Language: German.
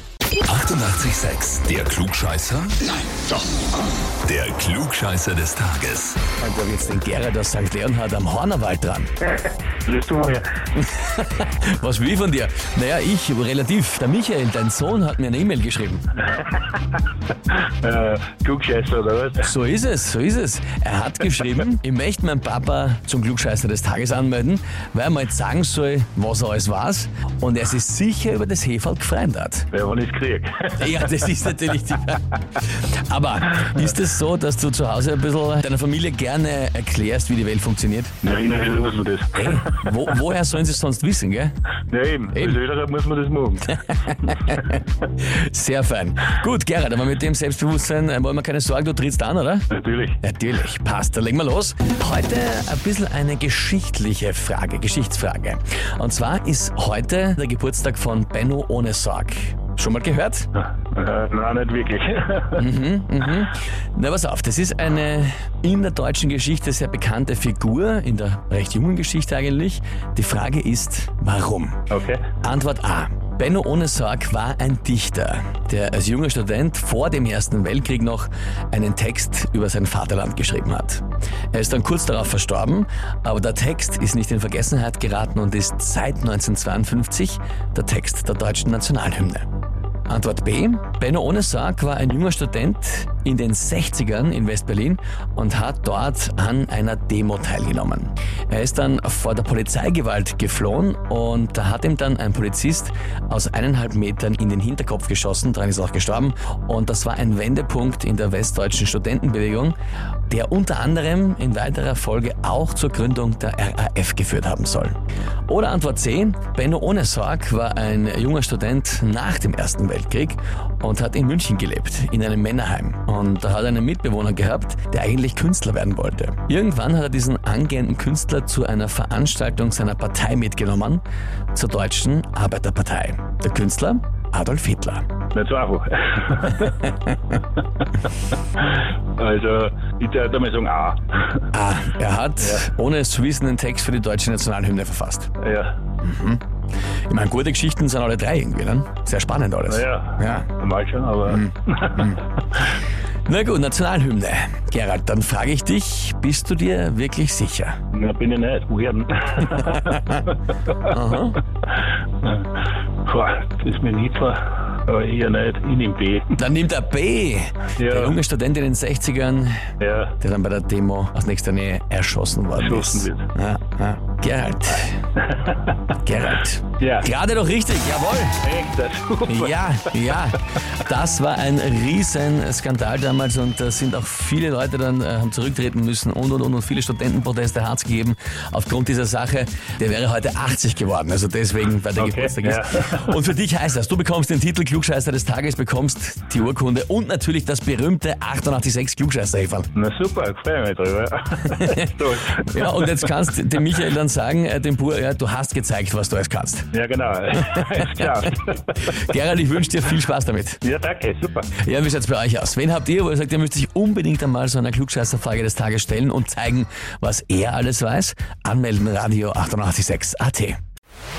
88,6. Der Klugscheißer? Nein, doch. Der Klugscheißer des Tages. Und da jetzt den Gerhard aus St. Leonhard am Hornerwald dran. Grüß du mal. Was will ich von dir? Naja, ich, aber relativ. Der Michael, dein Sohn, hat mir eine E-Mail geschrieben. Äh, Klugscheißer oder was? So ist es, so ist es. Er hat geschrieben, ich möchte meinen Papa zum Klugscheißer des Tages anmelden, weil er mal jetzt sagen soll, was er alles weiß und er sich sicher über das Heferl gefreut hat. Ja, wenn ich krieg. Ja, das ist natürlich die Aber ist es so, dass du zu Hause ein bisschen deiner Familie gerne erklärst, wie die Welt funktioniert? Na, innerlich muss man das. Hey, wo, woher sollen sie es sonst wissen, gell? Ja, eben. Eben. Öderer muss man das machen. Sehr fein. Gut, Gerhard, aber mit dem Selbstbewusstsein äh, wollen wir keine Sorgen, du trittst an, oder? Natürlich. Natürlich, passt. Dann legen wir los. Heute ein bisschen eine geschichtliche Frage, Geschichtsfrage. Und zwar ist heute der Geburtstag von Benno ohne Sorg. Schon mal gehört? Äh, nein, nicht wirklich. Na, pass auf, das ist eine in der deutschen Geschichte sehr bekannte Figur, in der recht jungen Geschichte eigentlich. Die Frage ist, warum? Okay. Antwort A. Benno ohne Sorg war ein Dichter, der als junger Student vor dem Ersten Weltkrieg noch einen Text über sein Vaterland geschrieben hat. Er ist dann kurz darauf verstorben, aber der Text ist nicht in Vergessenheit geraten und ist seit 1952 der Text der deutschen Nationalhymne. Antwort B. Benno ohne Sorg war ein junger Student in den 60ern in West-Berlin und hat dort an einer Demo teilgenommen. Er ist dann vor der Polizeigewalt geflohen und da hat ihm dann ein Polizist aus eineinhalb Metern in den Hinterkopf geschossen, daran ist er auch gestorben und das war ein Wendepunkt in der westdeutschen Studentenbewegung, der unter anderem in weiterer Folge auch zur Gründung der RAF geführt haben soll. Oder Antwort C. Benno ohne Sorg war ein junger Student nach dem Ersten Weltkrieg und hat in München gelebt, in einem Männerheim. Und da hat er einen Mitbewohner gehabt, der eigentlich Künstler werden wollte. Irgendwann hat er diesen angehenden Künstler zu einer Veranstaltung seiner Partei mitgenommen, zur Deutschen Arbeiterpartei. Der Künstler Adolf Hitler. Nicht so einfach. also, ich würde mal sagen A. Ah, er hat, ohne es zu wissen, einen Text für die deutsche Nationalhymne verfasst. Ja. Ich meine, gute Geschichten sind alle drei irgendwie, ne? Sehr spannend alles. Naja, Ja. normal schon, aber Na gut, Nationalhymne. Gerald, dann frage ich dich, bist du dir wirklich sicher? na, bin ich nicht. Woher denn? Aha. Boah, das ist mir nicht vor. Aber eher nicht. Ich nehme B. Dann nimmt er B. Der Ja. junge Student in den 60ern, Ja. der dann bei der Demo aus nächster Nähe erschossen worden Erschossen ist. wird. Ja, ja. Gerald. Gerald. Ja. Gerade doch richtig, jawohl. Echt. Ja, ja. Das war ein riesen Skandal damals und da sind auch viele Leute dann äh, haben zurücktreten müssen und und und und viele Studentenproteste hat es gegeben aufgrund dieser Sache. Der wäre heute 80 geworden, also deswegen, weil der Okay, Geburtstag ist. Und für dich heißt das, du bekommst den Titel Klugscheißer des Tages, bekommst die Urkunde und natürlich das berühmte 886 klugscheißer -Häferl. Na super, ich freue mich drüber. Ja, und jetzt kannst du dem Michael dann sagen, äh, dem Bur, ja, du hast gezeigt, was du alles kannst. Ja, genau. Klar. Gerald, ich wünsche dir viel Spaß damit. Ja, danke, super. Ja, wie schaut's bei euch aus? Wen habt ihr, wo ihr sagt, ihr müsst sich unbedingt einmal so einer Klugscheißerfrage des Tages stellen und zeigen, was er alles weiß? Anmelden Radio 886 AT.